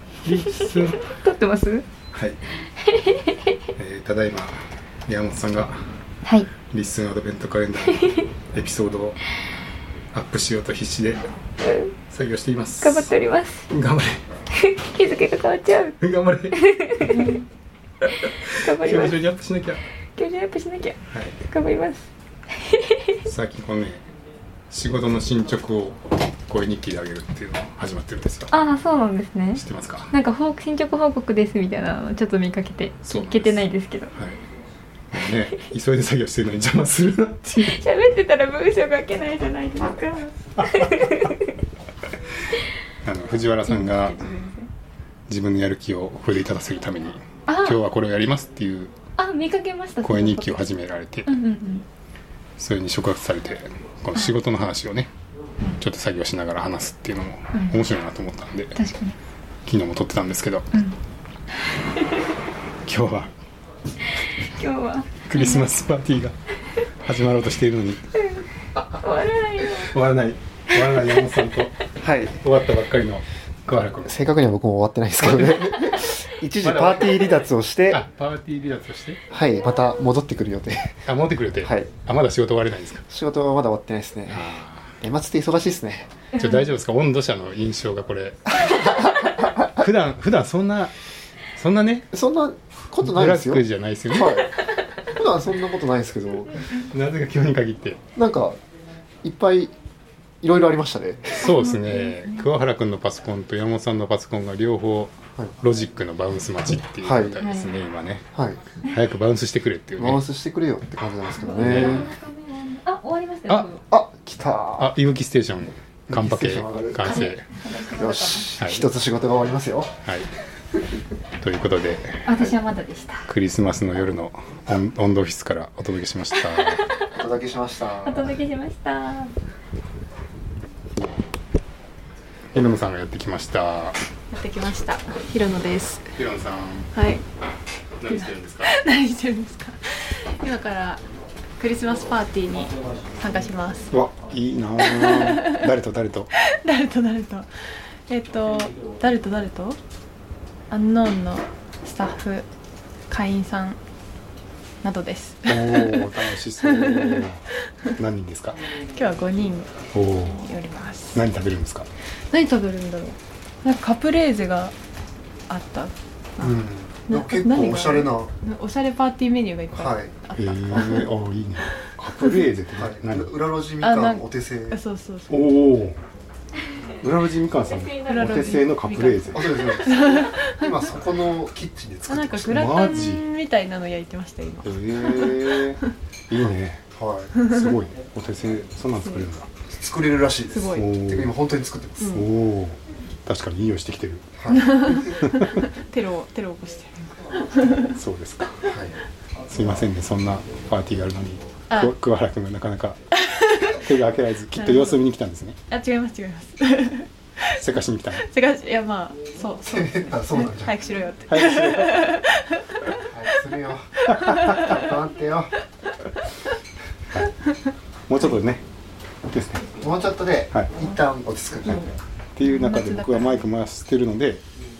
リッスン撮ってますはい、えー、ただいま宮本さんがはいリッスンアドベントカレンダーのエピソードをアップしようと必死で作業しています頑張っております 頑張日付が変わっちゃうれ頑張れ頑張り今ま日す中にアップしなきゃは今日じゃアップしなきゃい頑張ります最近このね仕事の進捗を声日記であげるっていうのが始まってるんですよああそうなんですね知ってますかなんか報告進捗報告ですみたいなのをちょっと見かけてそう聞なんですけてないですけどはい。ね、急いで作業してるのに邪魔するなっていう。喋ってたら文章書けないじゃないですか あの藤原さんが自分のやる気を奮い立たせるために、今あ日はこれをやりますっていうあ見かけました声日記を始められてう、んうんうんそれに触発されて、この仕事の話をね、ちょっと作業しながら話すっていうのもうん面白いなと思ったんで、昨確かに日も撮ってたんですけど、うん今日は今日はクリスマスパーティーが始まろうとしているのに終わらないよ終わらない、終わらない山本さんとはい。終わったばっかりの桑原君。正確には僕も終わってないですけどね。 一時パーティー離脱をして、あ、パーティー離脱をしてはい、また戻ってくる予定。あ、戻ってくれて。はい。あ、まだ仕事終われないんですか。仕事はまだ終わってないですね。年末って忙しいですね。ちょ大丈夫ですか。温度差の印象がこれ。 普段普段そんなそんなね、そんなことないブでラすよ。ックじゃないですよね。はい。普段そんなことないですけど、なぜか今日に限って。なんか、いっぱい、いろいろありましたね。そうですね。桑原君のパソコンと山本さんのパソコンが両方はい。ロジックのバウンス待ちっていう状態ですね、今ね。はい。早くバウンスしてくれっていう回ね。すしてくれよって感じなんですけどね。あ終わりましたああ、来たあ、いぶきステーションカンパケ完成。よしは。い一つ仕事が終わりますよ。はい。ということで。私はまだでしたクリスマスの夜のオンオンドオフィスからお届けしました。お届けしました。お届けしました平野さんがやってきました。やってきました。ひろのです。平野さん、はい。何してるんですか。何してるんですか。今からクリスマスパーティーに参加します。わ、いいなぁ。 誰と誰と。誰と誰と。えっと誰と誰と。アンノーンのスタッフ会員さんなどです。おお、楽しそう。何人ですか。今日は5人おお、おります。何食べるんですか。何食べるんだろう。なんかカプレーゼがあった。うん。な結構おしゃれな。はおしゃれパーティーメニューがいっぱいあった。い。ええー、おーいいね。カプレーゼってはい、何。裏路地みあかなんんお手製あそうそうそう。おお。裏路地みかんさん。お裏路手地製のカプレーゼあ。そうですそうです 今そこのキッチンであ作っなんてかましグラタマジンみたいなの焼いてました今ええー、いいね。たはいすごい。お手製、そんなん作れるんだ。作れるらしいですすごいてか今本当に作ってます、おお。確かにいい匂いしてきてる。テロをテロを起こしてるそうですか。はい、 すいませんねそんなパーティーがあるのにあく桑原君がなかなか手が開けられずきっと様子見に来たんですねあ違います違いますせかしに来たのせかしいやまあそうそう ですねあそうなんじゃん早くしろよって早くしろよはい、するよちょっと待ってよもうちょっとねですねもうちょっとで、はい一旦落ち着く、っていう中で僕はマイク回してるので